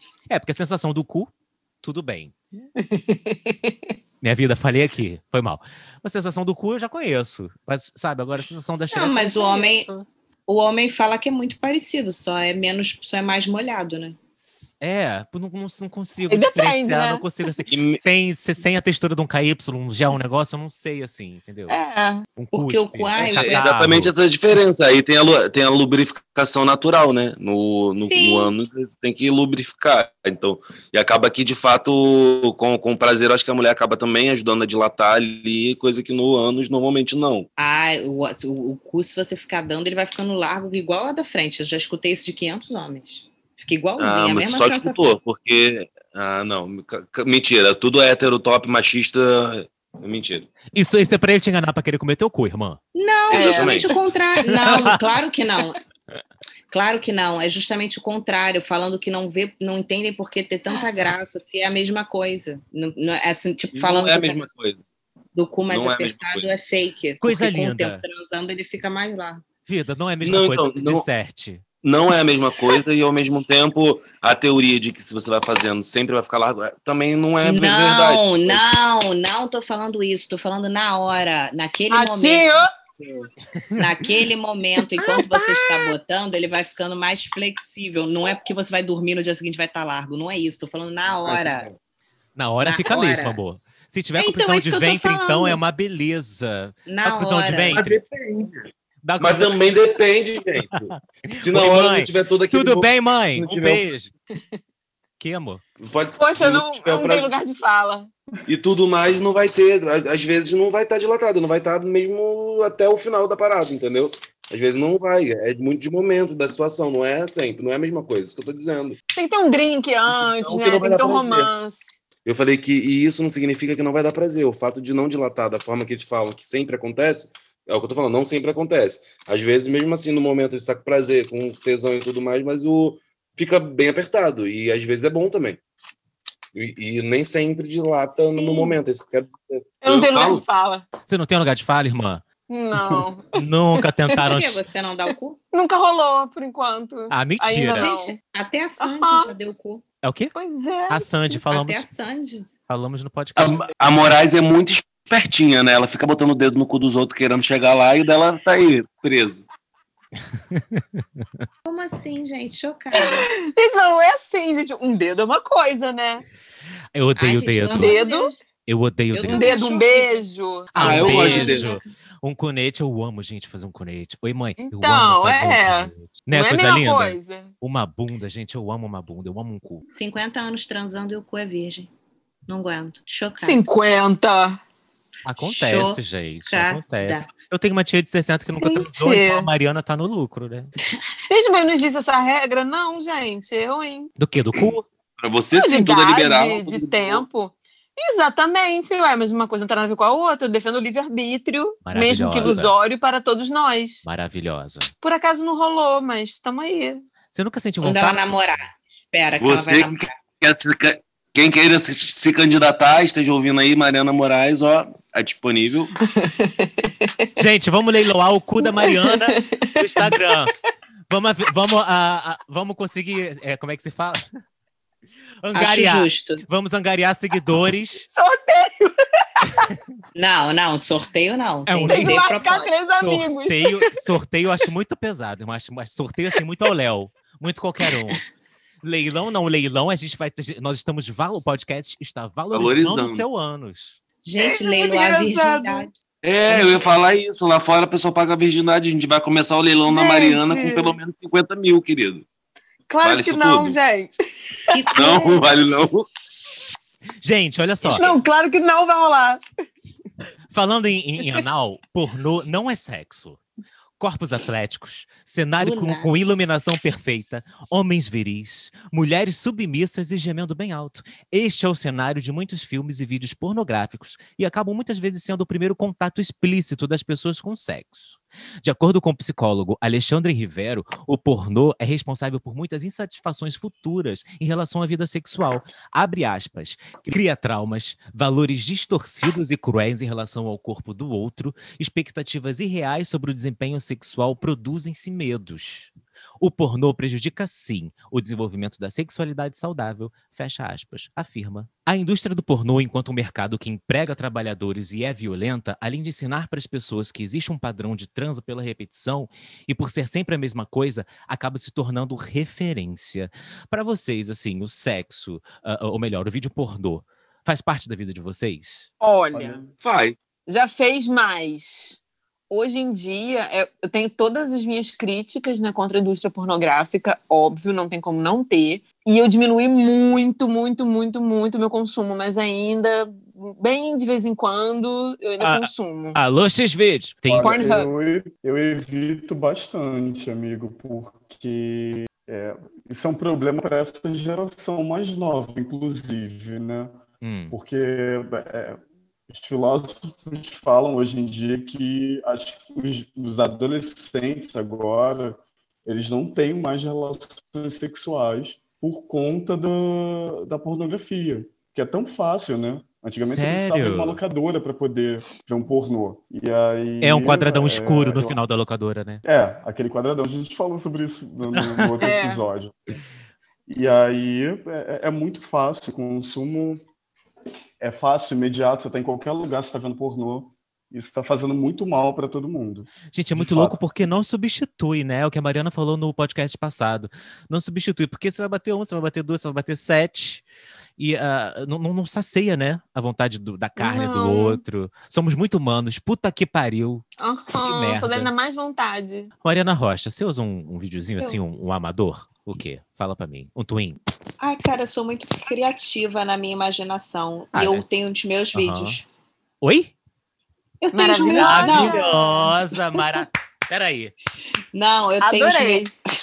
É, porque a sensação do cu, tudo bem. Minha vida, falei aqui, foi mal. A sensação do cu eu já conheço. Mas, sabe, agora a sensação da Não, xereca. mas o homem, isso. o homem fala que é muito parecido, só é menos, só é mais molhado, né? É, não, não, não consigo Depende, tá diferenciar, né? não consigo assim. E me- Sem, se- sem a textura de um KY, um gel, um negócio, eu não sei assim, entendeu? É. Um Porque o cuspe, quai- um É catarro. exatamente essa diferença. Aí tem a, lu- tem a lubrificação natural, né? No, no, Sim. no ano você tem que lubrificar. Então, e acaba que, de fato, com, com prazer, acho que a mulher acaba também ajudando a dilatar ali, coisa que no ânus normalmente não. Ah, o, o, o cu, se você ficar dando, ele vai ficando largo igual a da frente. Eu já escutei isso de 500 homens. Fica igualzinho, Ah, a mas mesma só sensação. escutou, porque. Ah, não. ca- ca- Mentira. Tudo é hétero, top, machista. é Mentira. assim. Isso, isso é pra ele te enganar pra querer comer teu cu, irmã. Não, É. justamente o contrário. Não, claro que não. Claro que não, é justamente o contrário, falando que não vê, não entendem por que ter tanta graça, se é a mesma coisa. Não, não é assim, tipo, falando não é a que essa- mesma coisa. do cu mais não é a mesma apertado coisa. é, fake. Coisa porque linda. Com o tempo transando, ele fica mais lá. Vida, não é a mesma Não, coisa. então, não- Disserte. Não é a mesma coisa, e ao mesmo tempo, a teoria de que se você vai fazendo sempre vai ficar largo é, também não é verdade. não, não, não tô falando isso, tô falando na hora, naquele momento. Ratinho! Naquele momento, enquanto você está botando, ele vai ficando mais flexível. Não é porque você vai dormir no dia seguinte vai estar largo, não é isso, tô falando na é, hora. Na hora Na fica hora. mesmo, amor. Se tiver É, com então, prisão é isso de que eu tô ventre, então falando. é uma beleza. Tá Na com prisão de hora. ventre? Dá Mas com- também depende, gente. Se na Oi, hora mãe. não tiver todo aquele. Tudo bem, mãe? não Um tiver- beijo. Que, amor? Pode, Poxa, se não, tiver não pra- tem lugar de fala. E tudo mais não vai ter. Á- Às vezes não vai estar dilatado, não vai estar mesmo até o final da parada, entendeu? Às vezes não vai. É muito de momento da situação, não é sempre, não é a mesma coisa, isso que eu tô dizendo. Tem que ter um drink antes, Então, né? que Tem não vai que dar ter um pra ver. romance. Eu falei que e isso não significa que não vai dar prazer. O fato de não dilatar da forma que eles falam, que sempre acontece, é o que eu tô falando, não sempre acontece. Às vezes, mesmo assim, no momento eles tá com prazer, com tesão e tudo mais, mas o fica bem apertado. E às vezes é bom também. E, e nem sempre dilata no- no Sim. momento. Isso que é eu quero- Eu não Eu tenho lugar falo. de fala. Você não tem lugar de fala, irmã? Não. Nunca tentaram. Por que você não dá o cu? Nunca rolou, por enquanto. ah, mentira. Ainda não. Gente, até a Sandy Aham. já deu o cu. É o quê? Pois é. A Sandy, falamos, Até a Sandy. falamos no podcast. A, a Moraes é muito espertinha, né? Ela fica botando o dedo no cu dos outros, querendo chegar lá, e o dela tá aí, preso. Como assim, gente? Chocada. Gente, mas não é assim, gente. Um dedo é uma coisa, né? Eu Ai, odeio o gente, pelo dedo. amor de Dedo? Deus. Eu odeio o Eu dedo. Um não dedo, acho um beijo. Ah, um eu gosto de beijo. Um conete, eu amo, gente, fazer um conete. Oi, mãe. eu Então, amo fazer é. Um conete. Né, não é a coisa mesma linda? coisa. Uma bunda, gente, eu amo uma bunda, eu amo um cu. 50 anos transando e o cu é virgem. Não aguento. Chocada. 50. Acontece, Chocada. gente, acontece. Chocada. Eu tenho uma tia de 60 que nunca Gente. transou, então a Mariana tá no lucro, né? Gente, mas não existe essa regra, não, gente. É Eu, hein? Do quê? Do cu? Pra você, de sim, tudo é liberal. idade, de tudo- tempo. Exatamente, ué, mas uma coisa não tem nada a ver com a outra. Eu defendo o livre-arbítrio, mesmo que Maravilhosa. ilusório, para todos nós. Maravilhosa. Por acaso não rolou, mas estamos aí. Você nunca sentiu Quando ela vontade? namorar. Espera, que Você ela vai namorar. Quer se ca- Quem queira se, se candidatar, esteja ouvindo aí, Mariana Moraes, ó, é disponível. Gente, vamos leiloar o cu da Mariana no Instagram. Vamos, avi- vamos, ah, ah, vamos conseguir. é, como é que se fala? Acho Angariar. justo. Vamos angariar seguidores. Não, não, sorteio não. É um Tem que Tem que ser marcar proposta. três amigos. Sorteio, sorteio eu acho muito pesado. Eu acho, mas sorteio assim, muito ao Léo. Muito qualquer um. Leilão não, leilão, a gente vai. Nós estamos. val- O podcast está valorizando, Valorizando. o seu ânus. Gente, É muito leiloar a engraçado. virgindade. É, eu ia falar isso. Lá fora a pessoa paga a virgindade. A gente vai começar o leilão na Gente. Mariana com pelo menos 50 mil, querido. Claro Vale que isso não, tudo? gente. Que coisa. Não, vale não. Gente, olha só. Não, claro que não vai rolar. Falando em, em- em anal, pornô não é sexo. Corpos atléticos, cenário Do com, nada. com iluminação perfeita, homens viris, mulheres submissas e gemendo bem alto. Este é o cenário de muitos filmes e vídeos pornográficos e acabam muitas vezes sendo o primeiro contato explícito das pessoas com sexo. De acordo com o psicólogo Alexandre Rivero, o pornô é responsável por muitas insatisfações futuras em relação à vida sexual. Abre aspas cria traumas, valores distorcidos e cruéis em relação ao corpo do outro, expectativas irreais sobre o desempenho sexual produzem-se medos. O pornô prejudica, sim, o desenvolvimento da sexualidade saudável, fecha aspas, afirma. A indústria do pornô, enquanto um mercado que emprega trabalhadores e é violenta, além de ensinar para as pessoas que existe um padrão de transa pela repetição e por ser sempre a mesma coisa, acaba se tornando referência. Para vocês, assim, o sexo, ah, ah, ou melhor, o vídeo pornô faz parte da vida de vocês? Olha. Vai. já fez mais. Hoje em dia, é- eu tenho todas as minhas críticas né, contra a indústria pornográfica, óbvio, não tem como não ter. E eu diminui muito, muito, muito, muito meu consumo, mas ainda, bem de vez em quando, eu ainda Ah, consumo. Alô, X-Vídeos! Tem... Olha, Pornhub. eu e- Eu, evito bastante, amigo, porque é, isso é um problema para essa geração mais nova, inclusive, né? Hum, Porque é, os filósofos falam hoje em dia que as- os, os adolescentes agora eles não têm mais relações sexuais por conta do- da pornografia, que é tão fácil, né? Antigamente eles precisavam de Sério? uma locadora para poder ver um pornô. E aí, é um quadradão é, escuro no eu- final da locadora, né? é, aquele quadradão. A gente falou sobre isso no, no- no outro É. episódio. E aí é, é- é muito fácil, o consumo é fácil, imediato, você tá em qualquer lugar, você tá vendo pornô. Isso tá fazendo muito mal para todo mundo. Gente, é De muito fato. louco porque não substitui, né? O que a Mariana falou no podcast passado. Não substitui, porque você vai bater uma, você vai bater duas, você vai bater sete. E ah, não, não, não sacia, né? A vontade do- da carne do Não. outro. Somos muito humanos. Puta que pariu. Aham, merda. só dá ainda mais vontade. Mariana Rocha, você usa um, um videozinho Eu. assim, um, um amador? O quê? Fala pra mim. Um twin? Ai, cara, eu sou muito criativa na minha imaginação. Ah, e eu é? tenho os meus Aham. vídeos. Oi? Eu tenho os meus Maravilhosa. Não, Ah, Maravilhosa, mara... Peraí. não, eu tenho os Adorei. meus.